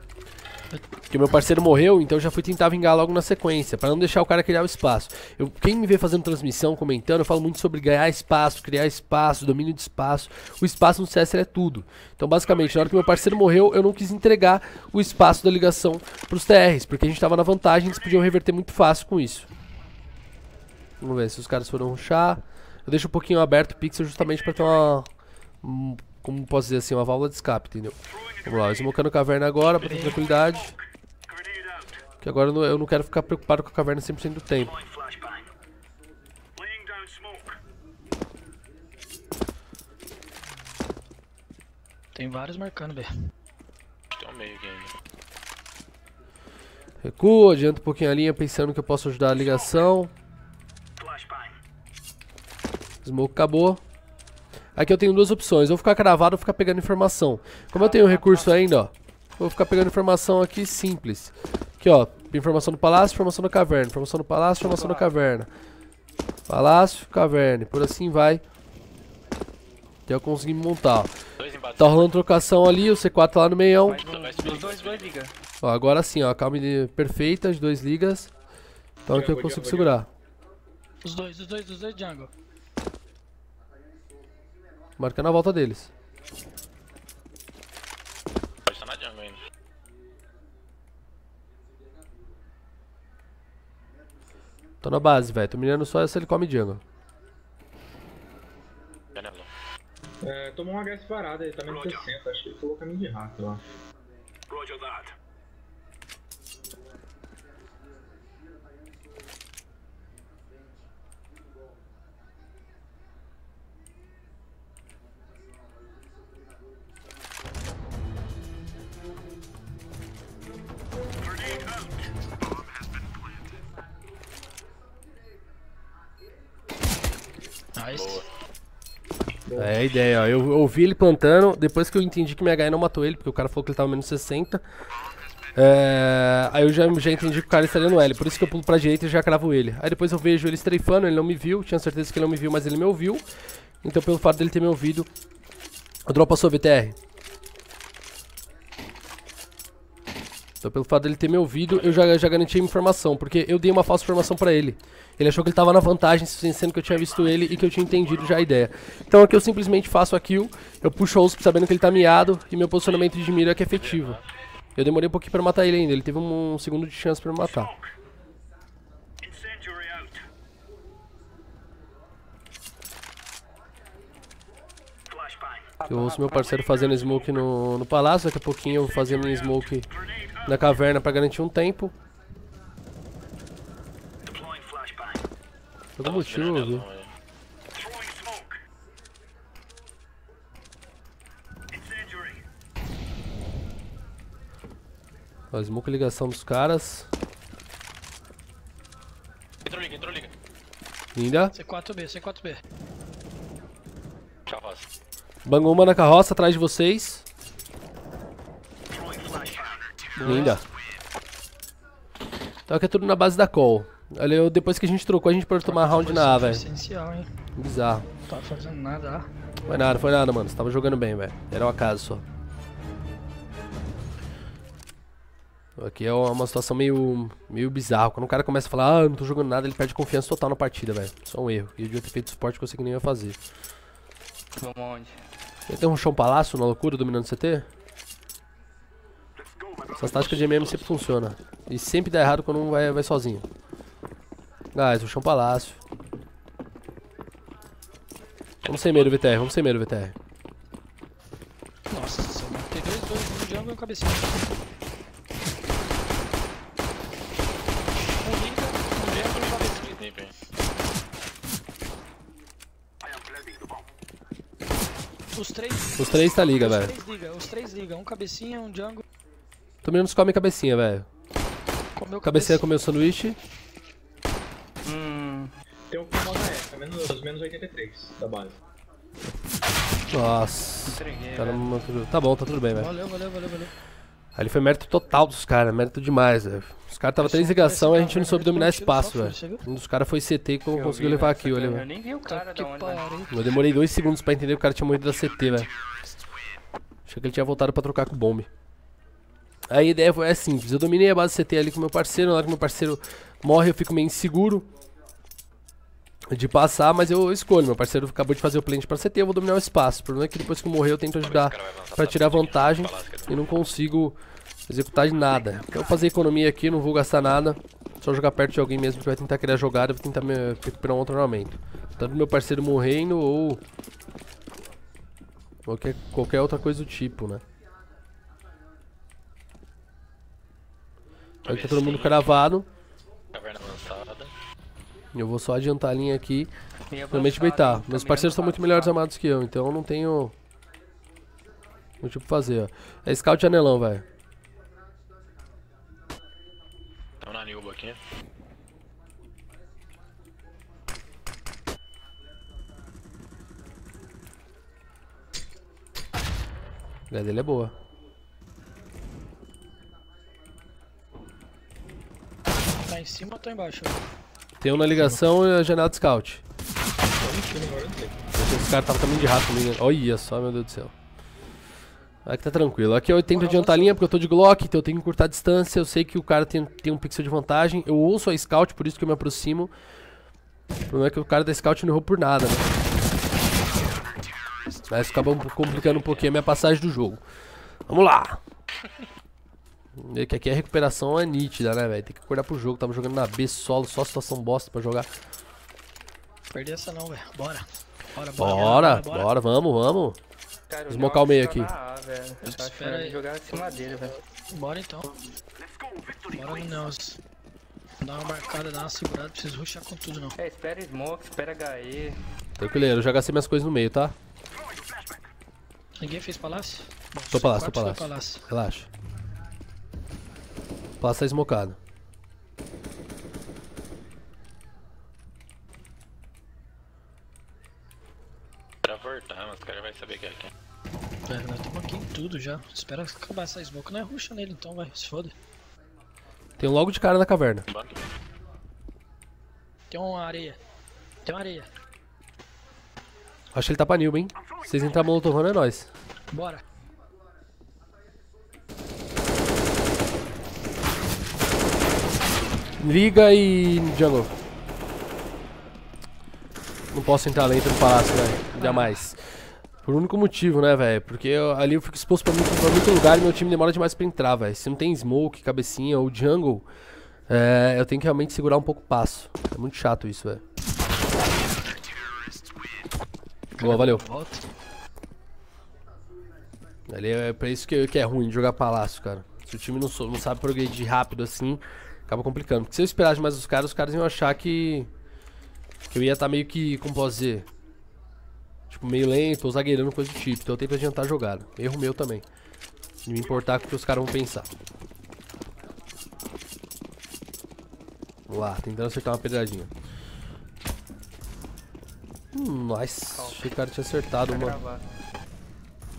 Porque meu parceiro morreu, então eu já fui tentar vingar logo na sequência, pra não deixar o cara criar o espaço. Eu, quem me vê fazendo transmissão, comentando, eu falo muito sobre ganhar espaço, criar espaço, domínio de espaço. O espaço no CS é tudo. Então, basicamente, na hora que meu parceiro morreu, eu não quis entregar o espaço da ligação pros TRs, porque a gente tava na vantagem, eles podiam reverter muito fácil com isso. Vamos ver se os caras foram rushar. Eu deixo um pouquinho aberto o pixel justamente pra ter uma. um- como posso dizer assim, uma válvula de escape, entendeu? Vamos lá, smocando caverna agora pra ter tranquilidade. Que agora eu não- eu não quero ficar preocupado com a caverna 100% do tempo. Tem vários marcando, B. Tem um meio aqui ainda. Recuo, adianto um pouquinho a linha pensando que eu posso ajudar a ligação. Smoke acabou. Aqui eu tenho duas opções, ou ficar cravado ou ficar pegando informação. Como eu tenho recurso ainda, ó, vou ficar pegando informação aqui simples. Aqui, ó, informação do palácio, informação da caverna, informação do palácio, informação da caverna. Palácio, caverna, por assim vai. Até eu conseguir me montar, ó. Tá rolando trocação ali, o C4 tá lá no meião. Ó, agora sim, ó, calma de- perfeita, as duas ligas. Então aqui eu consigo segurar. Os dois, os dois, os dois jungle. Marcando a volta deles. Pode estar na jungle ainda. Tô na base, velho. Tô mirando só se ele come jungle. É, tomou um HS parado, ele tá menos 60, acho que ele falou caminho de rato, ó. Roger that. É a ideia, ó. Eu ouvi ele plantando, depois que eu entendi que minha HE não matou ele, porque o cara falou que ele tava menos 60. É, aí eu já, já entendi que o cara estaria no L, por isso que eu pulo pra direita e já cravo ele. Aí depois eu vejo ele strafando, ele não me viu, tinha certeza que ele não me viu, mas ele me ouviu. Então pelo fato dele ter me ouvido, eu dropo a sua VTR. Então pelo fato dele ter me ouvido, eu já, já garanti a informação, porque eu dei uma falsa informação pra ele. Ele achou que ele tava na vantagem, sendo que eu tinha visto ele e que eu tinha entendido já a ideia. Então aqui eu simplesmente faço a kill, eu puxo o USP sabendo que ele tá miado e meu posicionamento de mira é que é efetivo. Eu demorei um pouquinho pra matar ele ainda, ele teve um, segundo de chance pra me matar. Eu ouço meu parceiro fazendo smoke no, no palácio, daqui a pouquinho eu vou fazer minha smoke Na caverna pra garantir um tempo. Algum motivo. Ó, smoke ligação dos caras. Entrou liga, entrou liga. Linda. C4B, C4B. Tchau, Rosa. Bango uma na carroça atrás de vocês. Linda. Então aqui é tudo na base da call. Olha, eu, depois que a gente trocou, a gente pode tomar round na A, velho. Essencial, hein? Bizarro. Não tá fazendo nada, ah. Foi nada, foi nada, mano. Você tava jogando bem, velho. Era um acaso só. Aqui é uma situação meio, meio bizarra. Quando o cara começa a falar, ah, não tô jogando nada, ele perde confiança total na partida, velho. Só um erro. E eu devia ter feito suporte que eu sei que nem ia fazer. Vamos onde? Ele tem um chão palácio na loucura dominando o CT? Essas táticas de MM sempre funcionam. E sempre dá errado quando um vai, vai sozinho. Ah, o é um palácio. Vamos sem medo, VTR. Vamos sem medo, VTR. Nossa, só matei dois, dois, um jungle e um cabecinha. Um liga, um jungle e um Os três... Os três tá liga, velho. Os três liga, os três liga. Um cabecinha, um jungle... Tô menos come cabecinha, velho. Comeu Cabecinha comeu sanduíche. Hum. Tem um com moda tá menos, menos 83 da base. Nossa. Entreguei. Cara, velho. não- tudo- Tá bom, tá tudo bem, velho. Valeu, valeu, valeu, valeu. Ali foi mérito total dos caras, mérito demais, velho. Os caras tava três ligação e a gente não soube dominar espaço, velho. Um dos caras foi CT e Eu conseguiu vi, levar velho, a kill ali, Eu velho. nem vi o cara Que da onde, velho. pariu. Eu demorei dois segundos pra entender que o cara tinha morrido da CT, velho. Achei que ele tinha voltado pra trocar com o bombe. A ideia é simples, eu dominei a base CT ali com meu parceiro, na hora que meu parceiro morre eu fico meio inseguro de passar, mas eu escolho, meu parceiro acabou de fazer o plant pra CT, eu vou dominar o espaço. O problema é que depois que eu morrer eu tento ajudar vai avançar pra tirar vantagem e não consigo executar de nada. Então eu vou fazer economia aqui, não vou gastar nada, só jogar perto de alguém mesmo que vai tentar criar jogada, vou tentar me recuperar um outro armamento. Tanto meu parceiro morrendo ou qualquer, qualquer outra coisa do tipo, né? Aí tá todo mundo cravado, Caverna avançada. e eu vou só adiantar a linha aqui, realmente beitar. hein? Meus parceiros são muito melhores armados que eu, então eu não tenho muito o que fazer, ó. É scout e anelão, velho. Tamo na Nilba aqui. A dele é boa. Tá em cima ou tá embaixo? Tem um na ligação e a janela de scout. Tô mentindo agora, não sei. Esse cara tava caminho de rato comigo. Olha só, meu Deus do céu. Aqui tá tranquilo. Aqui eu tento adiantar a linha porque eu tô de Glock, então eu tenho que encurtar a distância. Eu sei que o cara tem, tem um pixel de vantagem. Eu ouço a scout, por isso que eu me aproximo. O problema é que o cara da scout não errou por nada, né? Mas isso acaba complicando um pouquinho a minha passagem do jogo. Vamos lá! E que aqui a recuperação é nítida, né, velho? Tem que acordar pro jogo. Tava jogando na B solo, só situação bosta pra jogar. Perder essa não, velho. Bora. Bora, Bora, bora, vamos, vamos. Cara, Smocar o meio aqui. tá na A, velho. Eu tô Espera achando aí. ele jogar acima dele, velho. Bora então. Bora no Nelson. Dá uma marcada, dá uma segurada, preciso rushar com tudo não. É, espera smoke, espera HE. Tranquileiro, eu já gastei minhas coisas no meio, tá? Ninguém fez palácio? Bom, Tô palácio, tô foi palácio. Relaxa. Palácio tá esmocado. Pra voltar, mas o cara vai saber que é aqui. Velho, nós estamos aqui em tudo já. Espera acabar essa smoke, não é ruxa nele então, vai. Se foda. Tem um logo de cara na caverna. Tem uma areia. Tem uma areia. Acho que ele tá pra Nilba, hein? Se vocês entrarem molotovando é nóis. Bora. Liga e jungle. Não posso entrar lento no palácio, velho. Jamais. Por um único motivo, né, velho? Porque eu- ali eu fico exposto pra muito, pra muito lugar e meu time demora demais pra entrar, velho. Se não tem smoke, cabecinha ou jungle, é, eu tenho que realmente segurar um pouco o passo. É muito chato isso, velho. Boa, valeu. Ali é pra isso que, que é ruim de jogar palácio, cara. Se o time não, não sabe progredir rápido assim, acaba complicando. Porque se eu esperasse mais os caras, os caras iam achar que. Que eu ia estar meio que. Como posso dizer? Tipo, meio lento ou zagueirando, coisa do tipo. Então eu tenho que adiantar a jogada. Erro meu também. Não me importar com o que os caras vão pensar. Vamos lá, tentando acertar uma pedradinha. Hum, nice. Achei que o cara tinha acertado Tá uma.